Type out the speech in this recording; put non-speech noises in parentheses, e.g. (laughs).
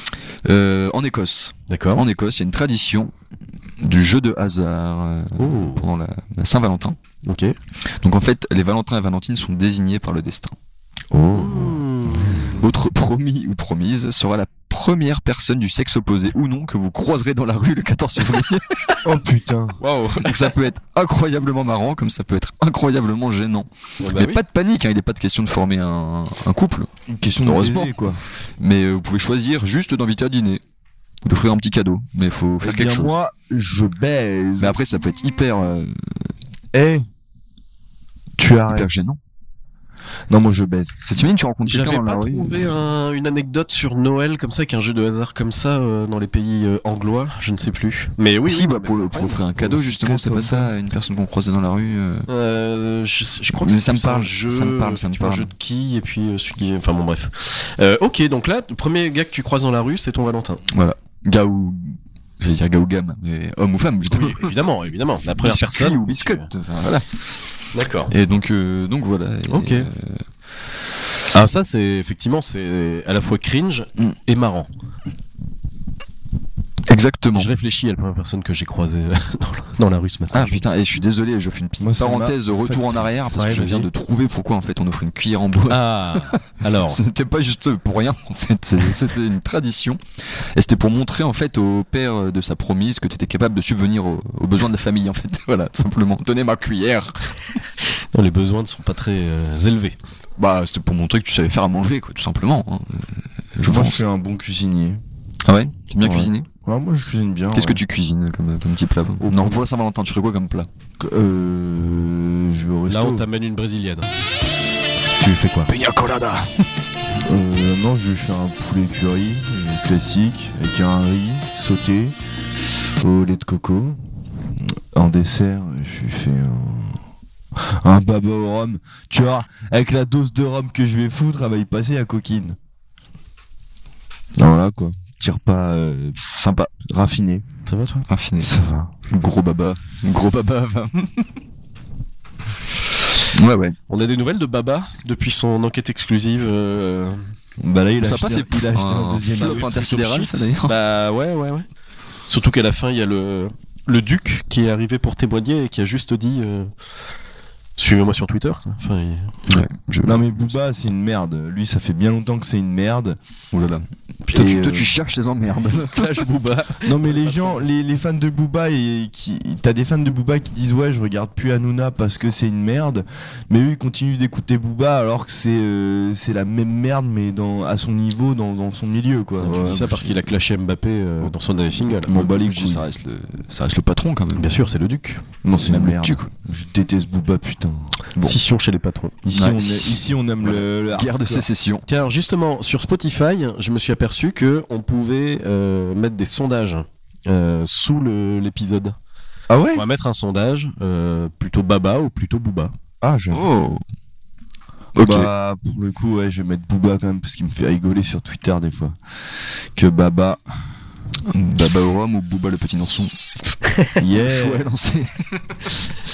Euh, en Écosse. D'accord. En Écosse, il y a une tradition du jeu de hasard euh, Oh, pendant la, la Saint-Valentin. ok. Donc en fait, les Valentins et Valentines sont désignés par le destin. Oh. Mmh. Votre promis ou promise sera la première personne du sexe opposé ou non que vous croiserez dans la rue le 14 février. Oh putain. Waouh. (laughs) Donc ça peut être incroyablement marrant, comme ça peut être incroyablement gênant. mais pas de panique, hein, il n'est pas de question de former un, un couple. Une question de Heureusement. baiser, quoi. Mais euh, vous pouvez choisir juste d'inviter à dîner ou d'offrir un petit cadeau. Mais il faut faire Eh quelque bien, chose. Bah, moi, je baise. Mais après, ça peut être hyper, euh, Eh, tu hyper arrêtes. gênant. Non, moi, je baise. Ça t'imagine, tu rencontres J'avais quelqu'un pas dans la rue. trouvé un- une anecdote sur Noël comme ça, qu'un jeu de hasard comme ça euh, dans les pays euh, anglois, je ne sais plus. Mais oui, si, oui, bah, mais pour, c'est le- pour incroyable. offrir un cadeau, C'est justement, c'est comme pas ça à une personne qu'on croisait dans la rue. euh, Euh, je, je crois que Mais c'est ça me plus un parle, jeu, ça me parle, ça me tu vois, un parle. jeu de qui et puis euh, celui qui- Enfin bon, bref. Euh, ok, donc là, le premier gars que tu croises dans la rue, c'est ton (laughs) Valentin. gars ou. J'allais dire gars ou gamme, mais homme ou femme, plutôt. Oui, évidemment, évidemment. La première Biscuit personne. ou biscuit. enfin, voilà. D'accord. Et donc, euh, donc voilà. Et, Ok. euh, Ah, ça, c'est effectivement, c'est à la fois cringe Mm. et marrant. exactement. Je réfléchis à la première personne que j'ai croisée euh, (laughs) dans, le- dans la rue ce matin. Ah putain, et je suis désolé, je fais une petite Moi, ça m'a- parenthèse retour en arrière parce Ouais, que je vas-y. viens de trouver pourquoi en fait on offrait une cuillère en bois. Ah, (laughs) alors. Ce n'était pas juste pour rien en fait, (laughs) C'est- c'était une tradition et c'était pour montrer en fait au père de sa promise que tu étais capable de subvenir aux, aux besoins de la famille en fait. (laughs) Voilà, simplement, tenez ma cuillère. Non, les besoins ne sont pas très euh, élevés. Bah, c'était pour montrer que tu savais faire à manger quoi, tout simplement. hein. Euh, Je moi, je pense. suis un bon cuisinier. Ah ouais, t'aimes bien Ouais. cuisiner Ouais, moi, je cuisine bien. Qu'est-ce ouais. que tu cuisines comme, comme petit plat Au Non, plat. pour la Saint-Valentin, tu ferais quoi comme plat Euh. Je vais au resto. Là, on t'amène une brésilienne. Tu fais quoi Pina colada Euh. Non, je vais faire un poulet curry euh, classique avec un riz sauté au lait de coco. En dessert, je fais euh, un. Un baba au rhum. Tu vois, avec la dose de rhum que je vais foutre, elle va y passer à coquine. Ah, Voilà quoi. Tire pas euh, Sympa. raffiné. Ça va, toi Raffiné. Ça va. Gros baba. Gros (laughs) baba. va. ouais, ouais. On a des nouvelles de Baba depuis son enquête exclusive. euh, Bah là, il a ça a acheté, pas fait il a acheté un, deuxième flop avion. intersidéral, ça d'ailleurs Bah ouais, ouais, ouais. Surtout qu'à la fin, il y a le, le duc qui est arrivé pour témoigner et qui a juste dit euh, Suivez-moi sur Twitter. quoi. Enfin, il- Non mais Booba c'est une merde. Lui ça fait bien longtemps que c'est une merde. Oh là là. Putain, Et, tu, toi, euh, tu cherches les emmerdes. Clash Booba. Non mais les gens, les, les fans de Booba et qui t'as des fans de Booba qui disent ouais je regarde plus Hanouna parce que c'est une merde. Mais eux ils continuent d'écouter Booba alors que c'est euh, c'est la même merde mais dans à son niveau dans, dans son milieu quoi. tu Ouais. dis ça parce qu'il a clashé Mbappé euh, dans son dernier single. Bon, bah, Je les dis, couilles. ça reste, le, ça reste le patron quand même. Bien sûr, c'est le duc. Non c'est une Même le merde. cul, quoi. Je déteste Booba putain. Bon. Scission chez les patrons. Ici, Ouais. on, est- ici on aime Voilà. le, le Guerre de hardcore. sécession. Tiens, alors justement, sur Spotify, je me suis aperçu que on pouvait euh, mettre des sondages euh, sous le- l'épisode. Ah ouais On va mettre un sondage euh, plutôt Baba ou plutôt Booba. Ah j'avoue. Oh. Ok. Bah, pour le coup, ouais, je vais mettre Booba quand même, parce qu'il me fait rigoler sur Twitter des fois. Que Baba. Baba au rhum ou Booba le petit ourson. Yeah. Chouette lancé. Eh. (laughs)